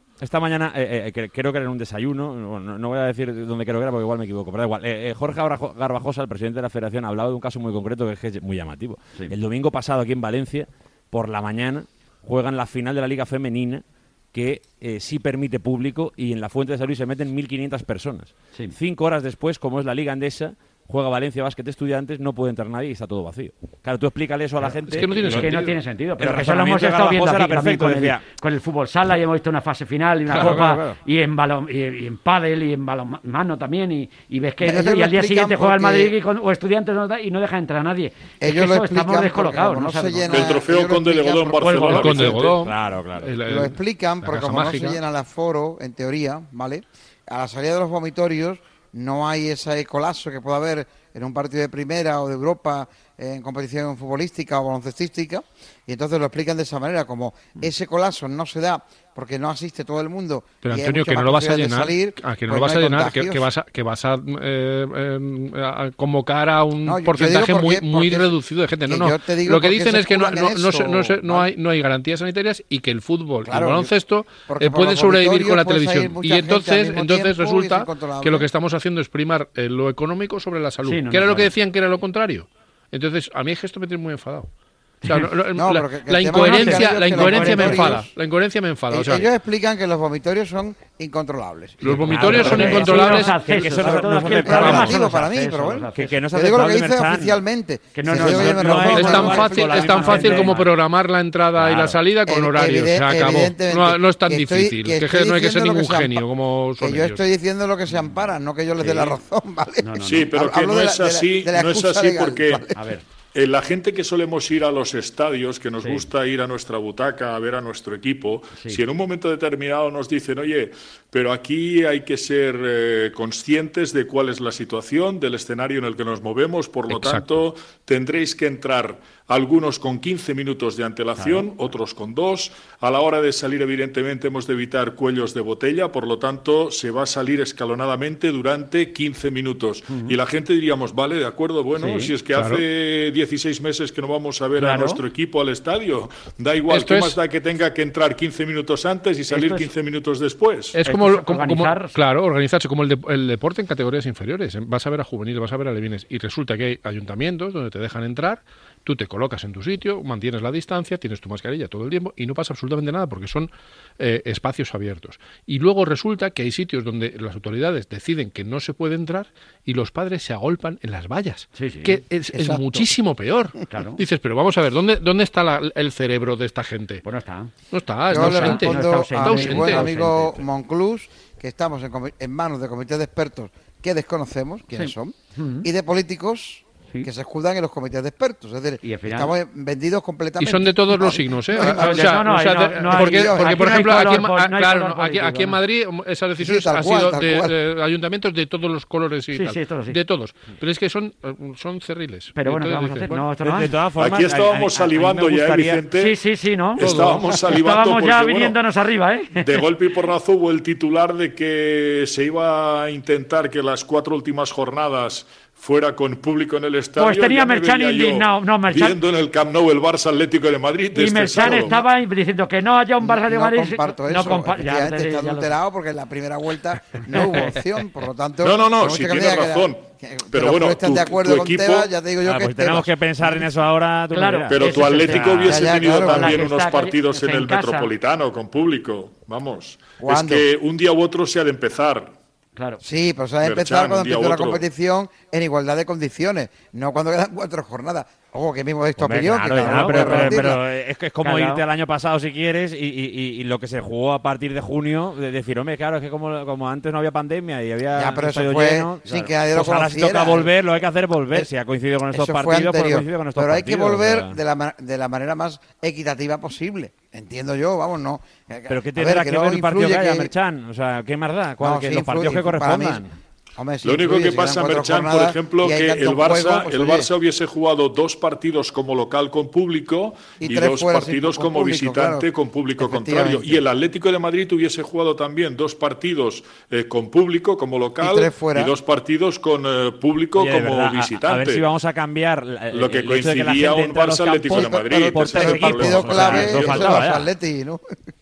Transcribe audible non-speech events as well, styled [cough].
Esta mañana, eh, eh, creo que era en un desayuno, no, voy a decir dónde creo que era porque igual me equivoco, pero da igual. Eh, eh, Jorge Garbajo- Garbajosa, el presidente de la federación, ha hablado de un caso muy concreto que es, muy llamativo. El domingo pasado aquí en Valencia, por la mañana, juegan la final de la Liga Femenina que eh, sí permite público y en la Fuente de Salud se meten 1.500 personas. Cinco horas después, como es la Liga Andesa, juega Valencia Básquet Estudiantes, no puede entrar nadie y está todo vacío. Claro, tú explícale eso a la gente. Es que no tiene, y- sentido. no tiene sentido. Pero eso lo hemos estado viendo aquí perfecto, con, el, con el fútbol sala y hemos visto una fase final y una Claro, copa claro, claro. y en balón y, y en pádel y en balonmano también y, y ves que Ellos y al día siguiente juega el Madrid y con- o estudiantes no y no deja entrar a nadie. Es Ellos que lo eso estamos descolocados. no no se llena- El trofeo Conde de explican Godó en porque- Barcelona. El Conde de Vicente. Godó. Claro, claro. El- el- Lo explican porque como no se llena el aforo, en teoría, ¿vale? A la salida de los vomitorios no hay ese colapso que puede haber en un partido de primera o de Europa en competición futbolística o baloncestística y entonces lo explican de esa manera, como ese colapso no se da porque no asiste todo el mundo Pero Antonio, que no lo vas a llenar, salir, ah, que no pues lo vas a llenar, que, vas a, que vas a, eh, eh, a convocar a un No, porcentaje muy, porque- muy porque- reducido de gente. No, no. yo te digo Lo que dicen es que no, se- no, hay, no hay garantías sanitarias y que el fútbol y el baloncesto eh, pueden sobrevivir con la televisión. Y entonces, entonces resulta que lo que estamos haciendo es primar eh, lo económico sobre la salud. Sí, que era lo que decían que era lo contrario. Entonces, a mí es que esto me tiene muy enfadado. O sea, no- no- No, la, que- que la incoherencia, la incoherencia me vomitorios- enfada. La incoherencia me enfada. O sea, Ellos explican que los vomitorios son incontrolables. Los vomitorios son incontrolables. es son los para mí, pero bueno. Que, que no se digo lo que dice oficialmente. Que no, no, no, es tan fácil, es tan fácil como programar la entrada y la Claro. salida con horarios. Se acabó. No, es tan difícil. que no hay que ser ningún genio como son yo estoy diciendo lo que se amparan, no que yo les dé la razón, [laughs] ¿vale? Sí, pero que no es así, no es así porque. A ver. Eh, la gente que solemos ir a los estadios, que nos Sí. gusta ir a nuestra butaca a ver a nuestro equipo, Sí. si en un momento determinado nos dicen, oye, pero aquí hay que ser eh, conscientes de cuál es la situación, del escenario en el que nos movemos, por lo Exacto. tanto, tendréis que entrar algunos con 15 minutos de antelación, otros con dos. A la hora de salir, evidentemente, hemos de evitar cuellos de botella, por lo tanto, se va a salir escalonadamente durante 15 minutos. Y la gente diríamos, vale, de acuerdo, bueno, si es que hace 16 meses que no vamos a ver a nuestro equipo al estadio, da igual, Esto ¿qué más da que tenga que entrar 15 minutos antes y salir es... 15 minutos después? Es como, como, organizarse. como claro, organizarse como el, de, el, deporte en categorías inferiores. Vas a ver a juveniles, vas a ver a levines. Y resulta que hay ayuntamientos donde te dejan entrar tú te colocas en tu sitio, mantienes la distancia, tienes tu mascarilla todo el tiempo y no pasa absolutamente nada porque son eh, espacios abiertos. Y luego resulta que hay sitios donde las autoridades deciden que no se puede entrar y los padres se agolpan en las vallas, sí, sí. que es, muchísimo peor. Claro. Dices, pero vamos a ver, ¿dónde, dónde está la, el cerebro de esta gente? Pues no está. No está, está ausente. Está ausente. Amigo Monclús, que estamos en, en manos de comités de expertos que desconocemos quiénes son, mm. y de políticos que se escudan en los comités de expertos. Es decir, estamos vendidos completamente. Y son de todos los ah, signos, ¿eh? Porque, por ejemplo, aquí, en Madrid esas decisiones han sido de, ayuntamientos de todos los colores y sí, tal. Todo, de todos. Pero es que son, eh, son cerriles. Pero bueno, ¿qué vamos a hacer? No, aquí estábamos salivando ya, Vicente. Sí, sí, sí, ¿no? Estábamos salivando. Estábamos ya viniéndonos arriba, ¿eh? De golpe y porrazo hubo el titular de que se iba a intentar que las cuatro últimas jornadas fuera con público en el estadio. Pues tenía Merchan indignado. No, Merchan. Viendo en el Camp Nou el Barça Atlético de Madrid. Y este Merchan sábado. estaba diciendo que no haya un Barça de no Madrid. No comparto eso. Ya, te, está adulterado porque en la primera vuelta no hubo opción. Por lo tanto. No, no, no, si este tienes razón. Que, pero bueno, están tu, de acuerdo con equipo, ya te digo yo ah, que pues tenemos que pensar en eso ahora. Tú claro, pero tu Atlético hubiese ya, ya, tenido claro, también unos partidos en el Metropolitano con público. Vamos, es que un día u otro se ha de empezar. Sí, pero se ha empezado cuando empezó la competición en igualdad de condiciones, no cuando quedan cuatro jornadas. Ojo, que mismo es tu opinión. Claro, pero, pero, pero, es, como irte al año pasado si quieres y, lo que se jugó a partir de junio, de decir, hombre, claro, es que como, antes no había pandemia y había. Ya, pero eso fue lleno, sin que nadie lo pues Ojalá si toca volver, lo hay que hacer volver. Es, si ha coincidido con estos partidos, pues pero hay que volver de, la, de la manera más equitativa posible. Entiendo yo, vamos, no. Pero ¿qué tiene que, ver el partido que haya, Merchan? O sea, ¿qué más da? No, los partidos que correspondan. Hombre, si lo único que pasa, Merchan, jornadas, por ejemplo, que el Barça, juego, pues, el Barça hubiese jugado dos partidos como local con público y, y dos partidos como público, visitante claro, con público contrario. Y el Atlético de Madrid hubiese jugado también dos partidos eh, con público como local y, y dos partidos con eh, público Oye, como verdad, visitante. A, a, ver si vamos a cambiar la, lo que coincidía que un Barça Atlético de Madrid. Por tres equipos, partido clave, o sea, no faltaba, Atleti, ¿no?